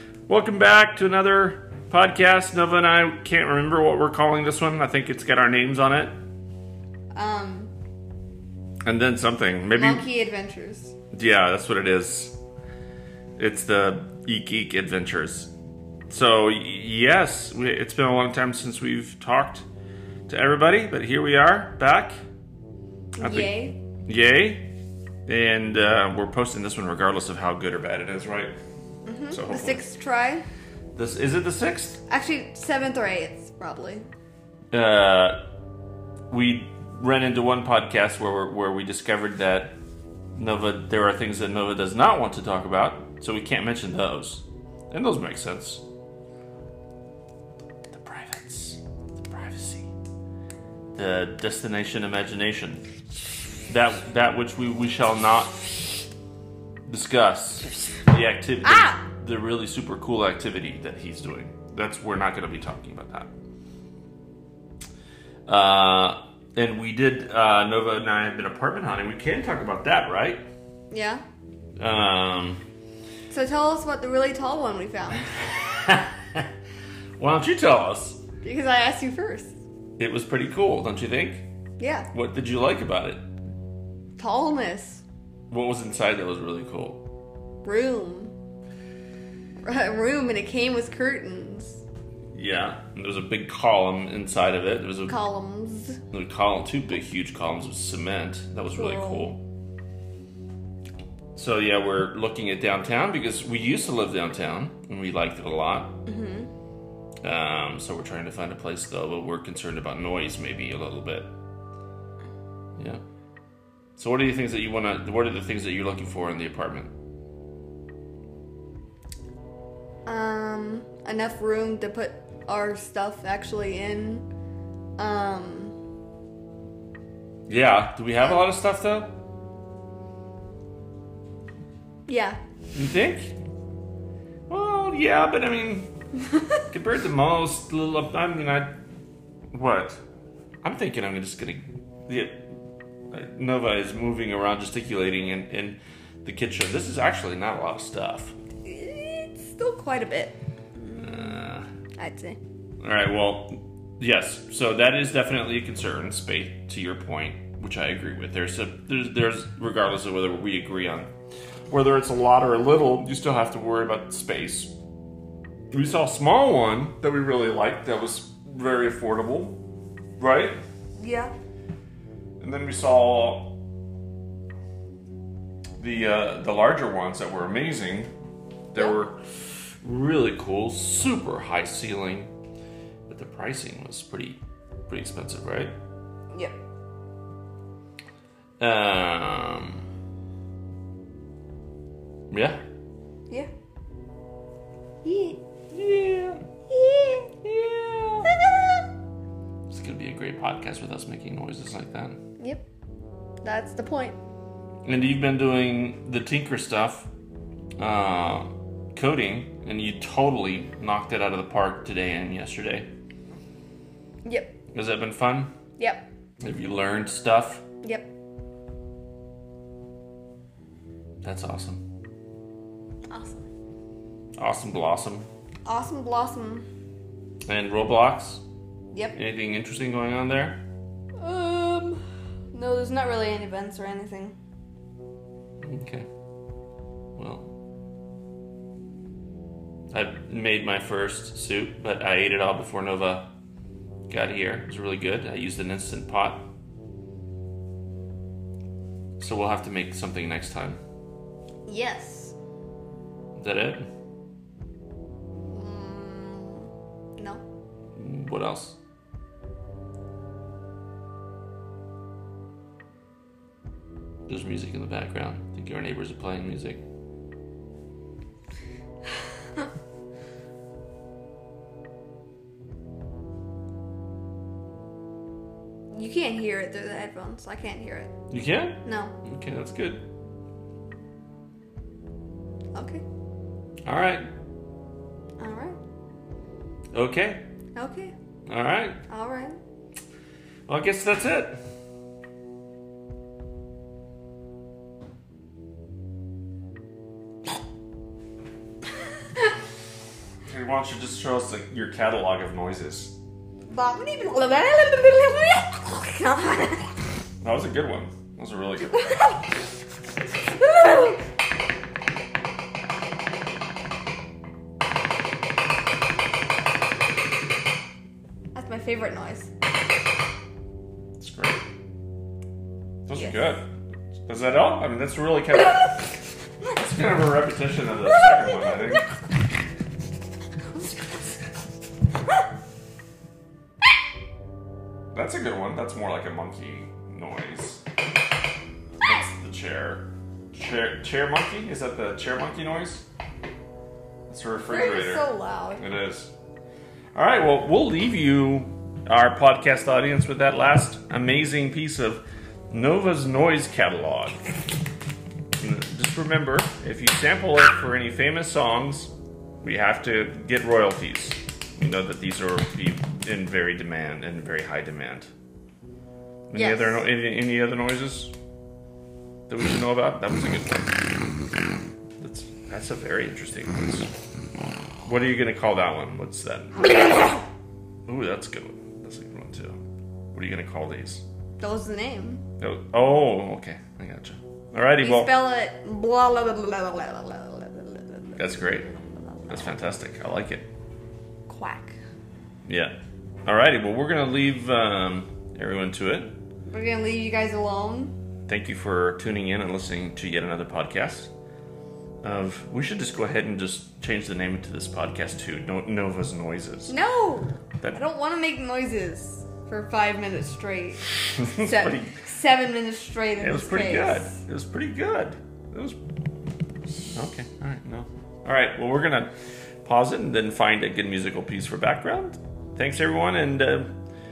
Welcome back to another podcast. Nova and I can't remember what we're calling this one. I think it's got our names on it. Um, And then something. Maybe. Monkey Adventures. Yeah, that's what it is. It's the Eek Eek Adventures. So, y- yes, we, it's been a long time since we've talked to everybody, but here we are back. I think- Yay. Yay. And uh, we're posting this one regardless of how good or bad it is, right? So Mm-hmm. The hopefully- sixth try. This is it the sixth? Actually, seventh or eighth, probably. Uh, we ran into one podcast where we're, where we discovered that Nova there are things that Nova does not want to talk about, so we can't mention those. And those make sense. The privates, the privacy, the destination imagination. That that which we, we shall not discuss. The activity, Ah! the really super cool activity that he's doing. That's we're not going to be talking about that. Uh, and we did. Uh, Nova and I have been apartment hunting. We can talk about that, right? Yeah. Um, So tell us what the really tall one we found. why don't you tell us? Because I asked you first. It was pretty cool, don't you think? Yeah. What did you like about it? Tallness. What was inside that was really cool? Room. A room, and it came with curtains. Yeah, and there was a big column inside of it. There was a, Columns. there was a column, two big, huge columns of cement. That was really Cool. cool. So yeah, we're looking at downtown because we used to live downtown and we liked it a lot. Um, so we're trying to find a place though, but we're concerned about noise maybe a little bit. Yeah. So what are the things that you want to? What are the things that you're looking for in the apartment? Um, enough room to put our stuff actually in. Um, Yeah. Do we have a lot of stuff though? yeah. You think? Well, yeah, but I mean, compared to most little, I mean, I what? I'm thinking I'm just gonna. Yeah, Nova is moving around, gesticulating in, in the kitchen. This is actually not a lot of stuff. It's still quite a bit, Uh, I'd say. All right. Well, yes. So that is definitely a concern, space to your point, which I agree with. There's a there's there's regardless of whether we agree on whether it's a lot or a little, you still have to worry about space. We saw a small one that we really liked that was very affordable, right? Yeah. And then we saw the uh, the larger ones that were amazing. They Yeah. were really cool, super high ceiling, but the pricing was pretty pretty expensive, right? Yeah. Um, yeah. Yeah. Yeah. Yeah. Yeah. Yeah. It's gonna be a great podcast with us making noises like that. yep. That's the point. And you've been doing the Tinker stuff, uh, coding, and you totally knocked it out of the park today and yesterday. Yep. Has that been fun? Yep. Have you learned stuff? Yep. That's awesome. Awesome. Awesome Blossom. Awesome blossom. And Roblox? Yep. Anything interesting going on there? Um. No, there's not really any events or anything. Okay. Well, I made my first soup, but I ate it all before Nova got here. It was really good. I used an instant pot. So we'll have to make something next time. Yes. Is that it? Mm, no. What else? There's music in the background. I think our neighbors are playing music. You can't hear it through the headphones. I can't hear it. You can? No. Okay, that's good. Okay. All right. All right. Okay. Okay. All right. All right. Well, I guess that's it. why don't you just show us like, your catalog of noises? That was a good one. That was a really good one. That's my favorite noise. That's great. Those Yes. are good. Is that all? I mean, that's really kind of that's kind of a repetition of the second one. I think. That's a good one. That's more like a monkey noise. That's the chair. Chair chair monkey? Is that the chair monkey noise? It's a They're refrigerator. just so loud. It is. All right, well, we'll leave you, our podcast audience, with that last amazing piece of Nova's noise catalog. And Just remember if you sample it for any famous songs, we have to get royalties. We know that these are be in very demand and very high demand. Any Yes. other no- any, any other noises that we should know about? That was a good one. That's that's a very interesting one. What are you gonna call that one? What's that? Ooh, that's a good one. That's a good one too. What are you gonna call these? That was the name. Oh, oh, okay, I gotcha. Alrighty, You well, spell it blah blah blah blah blah blah blah blah blah that's great. That's fantastic. I like it. quack. Yeah. Alrighty, well, we're gonna leave um, everyone to it. We're gonna leave you guys alone. Thank you for tuning in and listening to yet another podcast. Of we should just go ahead and just change the name to this podcast to no- Nova's Noises. No, That- I don't want to make noises for five minutes straight. Seven, pretty- seven minutes straight. In It was this pretty good. case. It was pretty good. It was okay. All right, no. All right. Well, we're gonna pause it and then find a good musical piece for background. Thanks everyone, and uh,